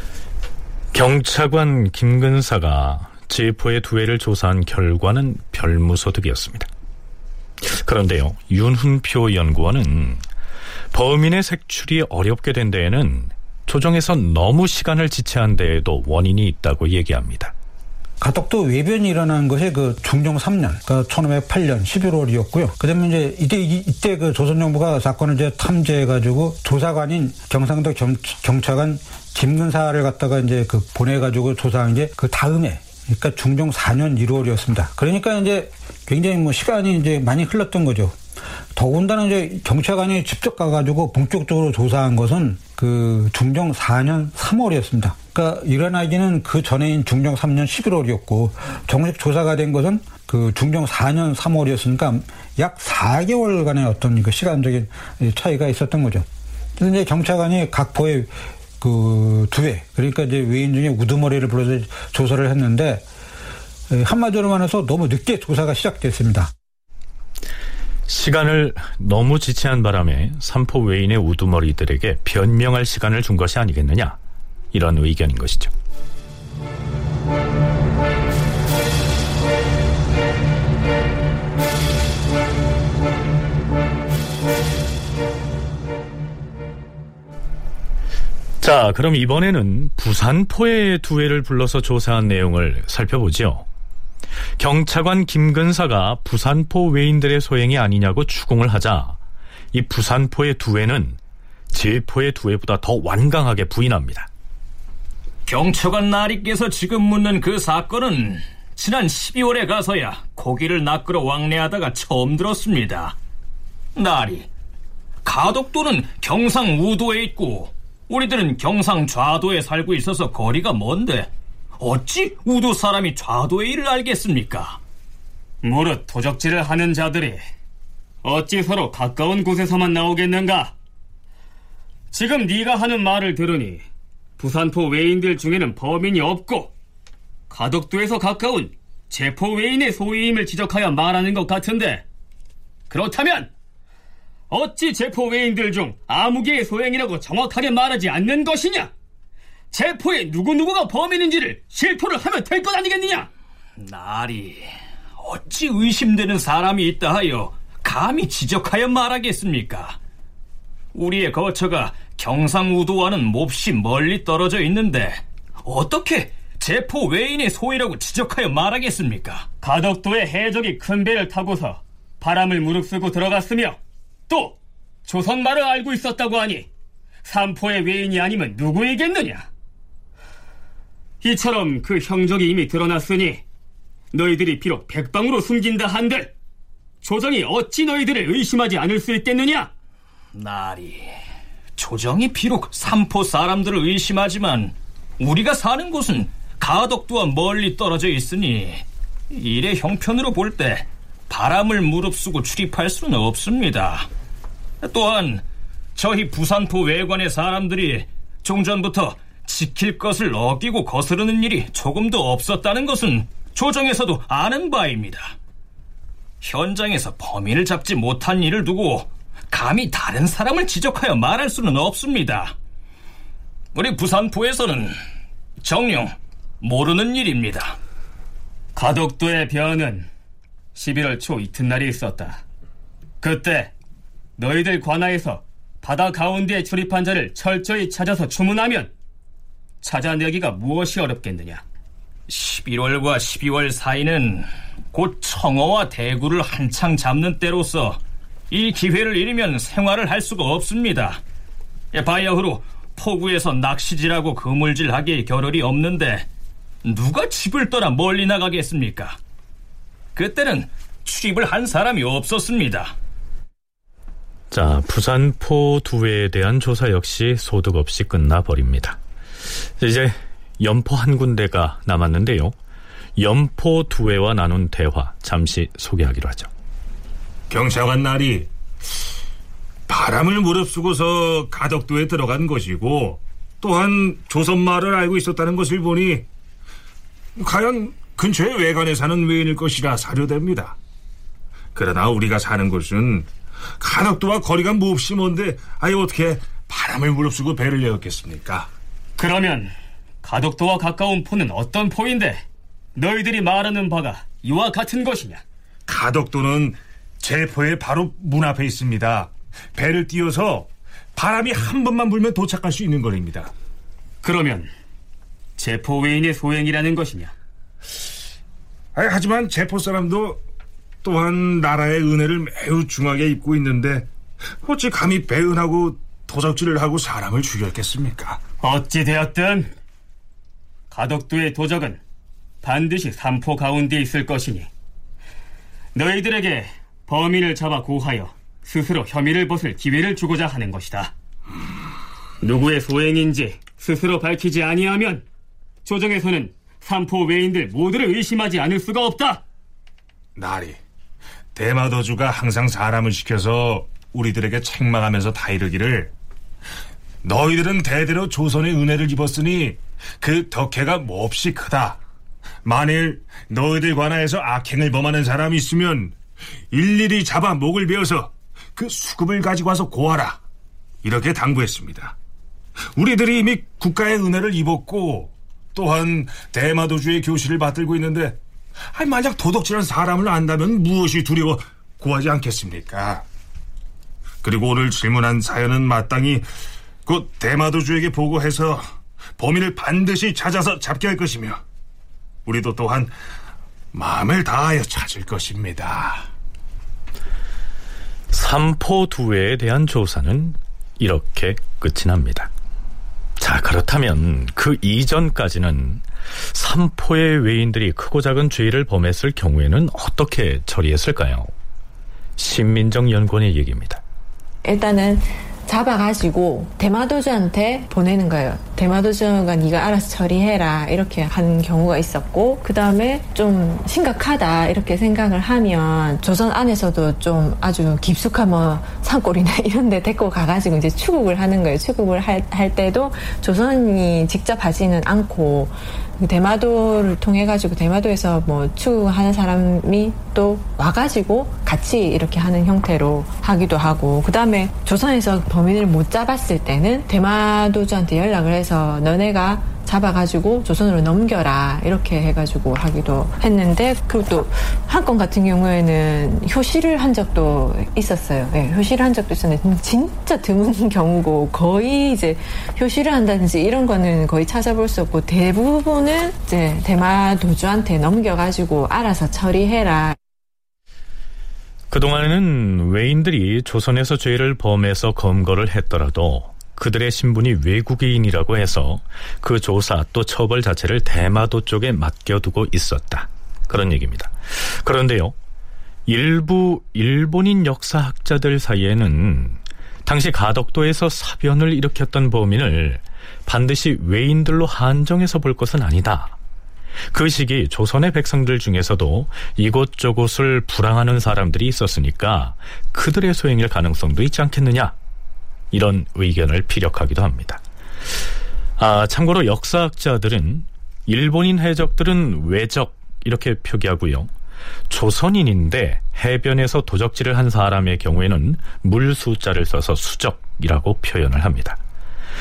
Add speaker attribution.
Speaker 1: 경차관 김근사가 제포의 두해를 조사한 결과는 별무소득이었습니다. 그런데요, 윤훈표 연구원은 범인의 색출이 어렵게 된 데에는 조정에서 너무 시간을 지체한 데에도 원인이 있다고 얘기합니다.
Speaker 2: 가덕도 외변이 일어난 것이 그 중종 3년, 그러니까 1508년 11월이었고요. 그다음에 이제 이때 이때 그 조선 정부가 사건을 이제 탐지해가지고 조사관인 경상도 경, 경찰관 김근사를 갖다가 이제 그 보내가지고 조사한 게 그 다음에 그러니까 중종 4년 1월이었습니다. 그러니까 이제 굉장히 뭐 시간이 이제 많이 흘렀던 거죠. 더군다나 이제 경찰관이 직접 가가지고 본격적으로 조사한 것은 그 중종 4년 3월이었습니다. 그러니까 일어나기는 그 전에인 중종 3년 11월이었고 정식 조사가 된 것은 그 중종 4년 3월이었으니까 약 4개월간의 어떤 그 시간적인 차이가 있었던 거죠. 그래서 이제 경찰관이 각 포의 그 두 회 그러니까 이제 외인 중에 우두머리를 불러서 조사를 했는데 한마디로 말해서 너무 늦게 조사가 시작됐습니다.
Speaker 1: 시간을 너무 지체한 바람에 삼포 외인의 우두머리들에게 변명할 시간을 준 것이 아니겠느냐 이런 의견인 것이죠. 자, 그럼 이번에는 부산포의 두회를 불러서 조사한 내용을 살펴보죠. 경차관 김근사가 부산포 외인들의 소행이 아니냐고 추궁을 하자 이 부산포의 두 회는 제포의 두 회보다 더 완강하게 부인합니다.
Speaker 3: 경찰관 나리께서 지금 묻는 그 사건은 지난 12월에 가서야 고기를 낚으러 왕래하다가 처음 들었습니다. 나리, 가덕도는 경상 우도에 있고 우리들은 경상 좌도에 살고 있어서 거리가 먼데 어찌 우도 사람이 좌도의 일을 알겠습니까?
Speaker 4: 무릇 도적질을 하는 자들이 어찌 서로 가까운 곳에서만 나오겠는가? 지금 네가 하는 말을 들으니 부산포 외인들 중에는 범인이 없고 가덕도에서 가까운 제포 외인의 소위임을 지적하여 말하는 것 같은데 그렇다면 어찌 제포 외인들 중 아무개의 소행이라고 정확하게 말하지 않는 것이냐? 제포의 누구누구가 범인인지를 실토를 하면 될 것 아니겠느냐?
Speaker 3: 나리, 어찌 의심되는 사람이 있다 하여 감히 지적하여 말하겠습니까? 우리의 거처가 경상우도와는 몹시 멀리 떨어져 있는데 어떻게 제포 외인의 소위라고 지적하여 말하겠습니까?
Speaker 4: 가덕도의 해적이 큰 배를 타고서 바람을 무릅쓰고 들어갔으며 또 조선말을 알고 있었다고 하니 삼포의 외인이 아니면 누구이겠느냐? 이처럼 그 형적이 이미 드러났으니 너희들이 비록 백방으로 숨긴다 한들 조정이 어찌 너희들을 의심하지 않을 수 있겠느냐?
Speaker 3: 나리, 조정이 비록 삼포 사람들을 의심하지만 우리가 사는 곳은 가덕도와 멀리 떨어져 있으니 일의 형편으로 볼 때 바람을 무릅쓰고 출입할 수는 없습니다. 또한 저희 부산포 외관의 사람들이 종전부터 지킬 것을 어기고 거스르는 일이 조금도 없었다는 것은 조정에서도 아는 바입니다. 현장에서 범인을 잡지 못한 일을 두고 감히 다른 사람을 지적하여 말할 수는 없습니다. 우리 부산포에서는 정령 모르는 일입니다.
Speaker 4: 가덕도의 변은 11월 초 이튿날이 있었다. 그때 너희들 관하에서 바다 가운데에 출입한 자를 철저히 찾아서 주문하면 찾아내기가 무엇이 어렵겠느냐?
Speaker 3: 11월과 12월 사이는 곧 청어와 대구를 한창 잡는 때로서 이 기회를 잃으면 생활을 할 수가 없습니다. 바야흐로 포구에서 낚시질하고 그물질하기에 겨를이 없는데 누가 집을 떠나 멀리 나가겠습니까? 그때는 출입을 한 사람이 없었습니다.
Speaker 1: 자, 부산포 두회에 대한 조사 역시 소득 없이 끝나버립니다. 이제 연포 한 군데가 남았는데요. 연포 두회와 나눈 대화 잠시 소개하기로 하죠.
Speaker 5: 경차관 날이 바람을 무릅쓰고서 가덕도에 들어간 것이고 또한 조선말을 알고 있었다는 것을 보니 과연 근처에 외관에 사는 외인일 것이라 사료됩니다. 그러나 우리가 사는 곳은 가덕도와 거리가 몹시 먼데 아예 어떻게 바람을 무릅쓰고 배를 내었겠습니까?
Speaker 4: 그러면 가덕도와 가까운 포는 어떤 포인데 너희들이 말하는 바가 이와 같은 것이냐?
Speaker 5: 가덕도는 제포의 바로 문 앞에 있습니다. 배를 띄워서 바람이 한 번만 불면 도착할 수 있는 거리입니다.
Speaker 4: 그러면 제포 외인의 소행이라는 것이냐?
Speaker 5: 아니, 하지만 제포 사람도 또한 나라의 은혜를 매우 중하게 입고 있는데 어찌 감히 배은하고 도적질을 하고 사람을 죽였겠습니까?
Speaker 4: 어찌 되었든 가덕도의 도적은 반드시 삼포 가운데 있을 것이니 너희들에게 범인을 잡아 고하여 스스로 혐의를 벗을 기회를 주고자 하는 것이다. 누구의 소행인지 스스로 밝히지 아니하면 조정에서는 삼포 외인들 모두를 의심하지 않을 수가 없다.
Speaker 5: 나리, 대마도주가 항상 사람을 시켜서 우리들에게 책망하면서 다 이르기를 너희들은 대대로 조선의 은혜를 입었으니 그 덕해가 몹시 크다. 만일 너희들 관하에서 악행을 범하는 사람이 있으면 일일이 잡아 목을 베어서 그 수급을 가지고 와서 고하라. 이렇게 당부했습니다. 우리들이 이미 국가의 은혜를 입었고 또한 대마도주의 교실을 받들고 있는데 아니 만약 도덕질한 사람을 안다면 무엇이 두려워 구하지 않겠습니까? 그리고 오늘 질문한 사연은 마땅히 곧 대마도주에게 보고해서 범인을 반드시 찾아서 잡게 할 것이며 우리도 또한 마음을 다하여 찾을 것입니다.
Speaker 1: 삼포두회에 대한 조사는 이렇게 끝이 납니다. 자, 그렇다면 그 이전까지는 삼포의 외인들이 크고 작은 죄를 범했을 경우에는 어떻게 처리했을까요? 신민정 연구원의 얘기입니다.
Speaker 6: 일단은 잡아가지고 대마도주한테 보내는 거예요. 대마도주가 네가 알아서 처리해라 이렇게 하는 경우가 있었고 그 다음에 좀 심각하다 이렇게 생각을 하면 조선 안에서도 좀 아주 깊숙한 뭐 산골이나 이런 데 데리고 가가지고 이제 추국을 하는 거예요. 추국을 할, 할 때도 조선이 직접 하지는 않고 대마도를 통해 가지고 대마도에서 뭐 추구하는 사람이 또 와가지고 같이 이렇게 하는 형태로 하기도 하고 그 다음에 조선에서 범인을 못 잡았을 때는 대마도주한테 연락을 해서 너네가 잡아가지고 조선으로 넘겨라 이렇게 해가지고 하기도 했는데 그리고 또 한 건 같은 경우에는 효시를 한 적도 있었어요. 네, 효시를 한 적도 있었는데 진짜 드문 경우고 거의 이제 효시를 한다든지 이런 거는 거의 찾아볼 수 없고 대부분은 이제 대마 도주한테 넘겨가지고 알아서 처리해라.
Speaker 1: 그동안에는 외인들이 조선에서 죄를 범해서 검거를 했더라도 그들의 신분이 외국인이라고 해서 그 조사 또 처벌 자체를 대마도 쪽에 맡겨두고 있었다. 그런 얘기입니다. 그런데요, 일부 일본인 역사학자들 사이에는 당시 가덕도에서 사변을 일으켰던 범인을 반드시 외인들로 한정해서 볼 것은 아니다. 그 시기 조선의 백성들 중에서도 이곳저곳을 불황하는 사람들이 있었으니까 그들의 소행일 가능성도 있지 않겠느냐. 이런 의견을 피력하기도 합니다. 아, 참고로 역사학자들은 일본인 해적들은 외적 이렇게 표기하고요. 조선인인데 해변에서 도적질을 한 사람의 경우에는 물 숫자를 써서 수적이라고 표현을 합니다.